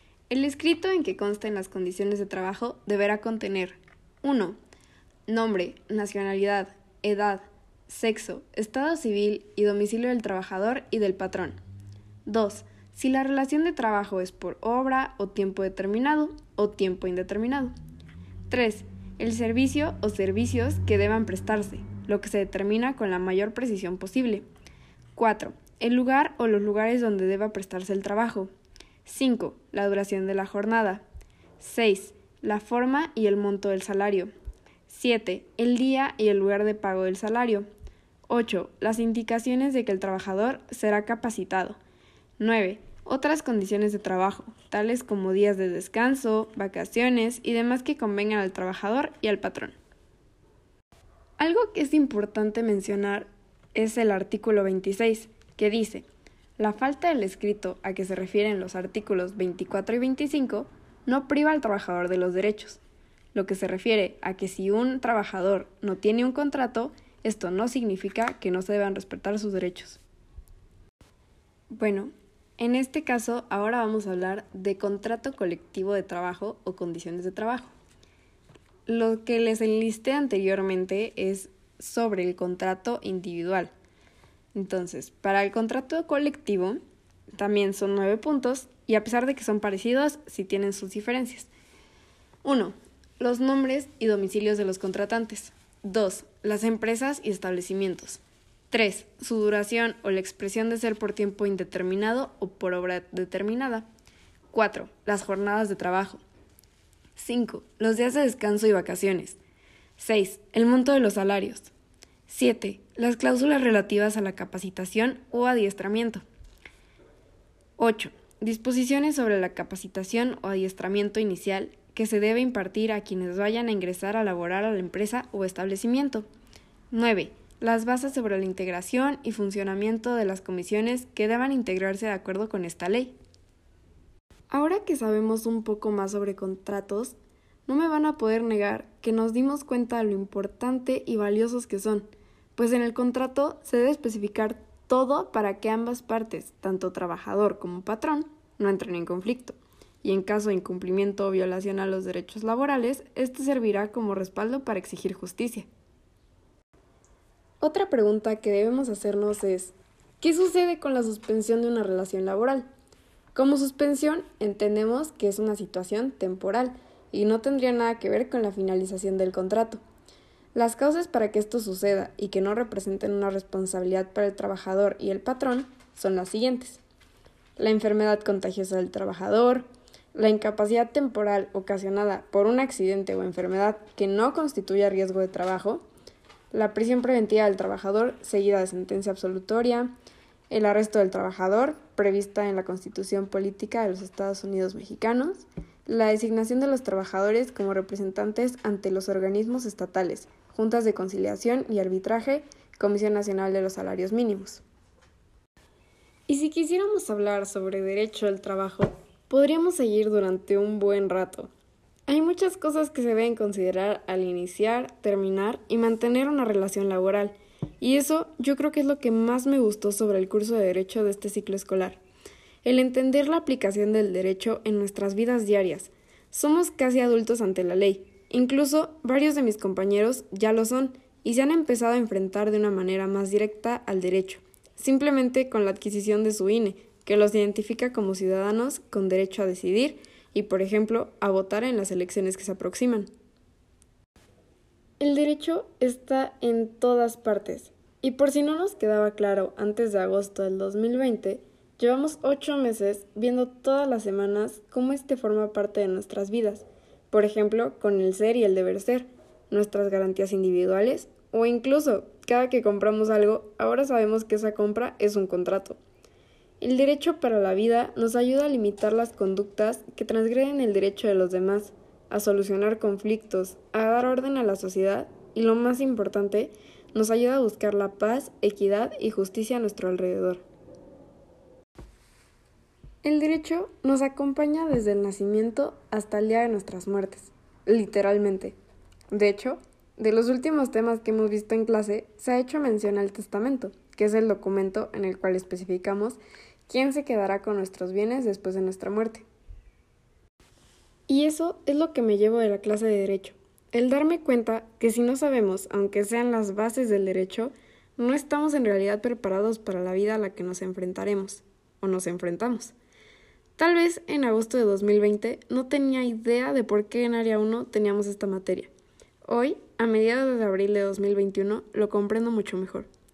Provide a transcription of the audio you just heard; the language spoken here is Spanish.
el escrito en que consten las condiciones de trabajo deberá contener 1. Nombre, nacionalidad, edad, sexo, estado civil y domicilio del trabajador y del patrón. 2. Si la relación de trabajo es por obra o tiempo determinado o tiempo indeterminado. 3. El servicio o servicios que deban prestarse, lo que se determina con la mayor precisión posible. 4 el lugar o los lugares donde deba prestarse el trabajo. 5. La duración de la jornada. 6. La forma y el monto del salario. 7. El día y el lugar de pago del salario. 8. Las indicaciones de que el trabajador será capacitado. 9. Otras condiciones de trabajo, tales como días de descanso, vacaciones y demás que convengan al trabajador y al patrón. Algo que es importante mencionar es el artículo 26, que dice, la falta del escrito a que se refieren los artículos 24 y 25 no priva al trabajador de los derechos, lo que se refiere a que si un trabajador no tiene un contrato, esto no significa que no se deban respetar sus derechos. Bueno, en este caso ahora vamos a hablar de contrato colectivo de trabajo o condiciones de trabajo. Lo que les enlisté anteriormente es sobre el contrato individual, entonces, para el contrato colectivo también son nueve puntos y a pesar de que son parecidos, sí tienen sus diferencias. 1. Los nombres y domicilios de los contratantes. 2. Las empresas y establecimientos. 3. Su duración o la expresión de ser por tiempo indeterminado o por obra determinada. 4. Las jornadas de trabajo. 5. Los días de descanso y vacaciones. 6. El monto de los salarios. 7. Las cláusulas relativas a la capacitación o adiestramiento. 8. Disposiciones sobre la capacitación o adiestramiento inicial que se debe impartir a quienes vayan a ingresar a laborar a la empresa o establecimiento. 9. Las bases sobre la integración y funcionamiento de las comisiones que deban integrarse de acuerdo con esta ley. Ahora que sabemos un poco más sobre contratos, no me van a poder negar que nos dimos cuenta de lo importante y valiosos que son, pues en el contrato se debe especificar todo para que ambas partes, tanto trabajador como patrón, no entren en conflicto. Y en caso de incumplimiento o violación a los derechos laborales, este servirá como respaldo para exigir justicia. Otra pregunta que debemos hacernos es, ¿qué sucede con la suspensión de una relación laboral? Como suspensión entendemos que es una situación temporal y no tendría nada que ver con la finalización del contrato. Las causas para que esto suceda y que no representen una responsabilidad para el trabajador y el patrón son las siguientes. La enfermedad contagiosa del trabajador, la incapacidad temporal ocasionada por un accidente o enfermedad que no constituya riesgo de trabajo, la prisión preventiva del trabajador seguida de sentencia absolutoria, el arresto del trabajador, prevista en la Constitución Política de los Estados Unidos Mexicanos, la designación de los trabajadores como representantes ante los organismos estatales, juntas de conciliación y arbitraje, Comisión Nacional de los Salarios Mínimos. Y si quisiéramos hablar sobre derecho al trabajo, podríamos seguir durante un buen rato. Hay muchas cosas que se deben considerar al iniciar, terminar y mantener una relación laboral, y eso yo creo que es lo que más me gustó sobre el curso de Derecho de este ciclo escolar el entender la aplicación del derecho en nuestras vidas diarias. Somos casi adultos ante la ley. Incluso varios de mis compañeros ya lo son y se han empezado a enfrentar de una manera más directa al derecho, simplemente con la adquisición de su INE, que los identifica como ciudadanos con derecho a decidir y, por ejemplo, a votar en las elecciones que se aproximan. El derecho está en todas partes. Y por si no nos quedaba claro antes de agosto del 2020, Llevamos ocho meses viendo todas las semanas cómo este forma parte de nuestras vidas, por ejemplo, con el ser y el deber ser, nuestras garantías individuales o incluso cada que compramos algo, ahora sabemos que esa compra es un contrato. El derecho para la vida nos ayuda a limitar las conductas que transgreden el derecho de los demás, a solucionar conflictos, a dar orden a la sociedad y lo más importante, nos ayuda a buscar la paz, equidad y justicia a nuestro alrededor. El derecho nos acompaña desde el nacimiento hasta el día de nuestras muertes, literalmente. De hecho, de los últimos temas que hemos visto en clase, se ha hecho mención al testamento, que es el documento en el cual especificamos quién se quedará con nuestros bienes después de nuestra muerte. Y eso es lo que me llevo de la clase de derecho, el darme cuenta que si no sabemos, aunque sean las bases del derecho, no estamos en realidad preparados para la vida a la que nos enfrentaremos o nos enfrentamos. Tal vez en agosto de 2020 no tenía idea de por qué en Área 1 teníamos esta materia. Hoy, a mediados de abril de 2021, lo comprendo mucho mejor.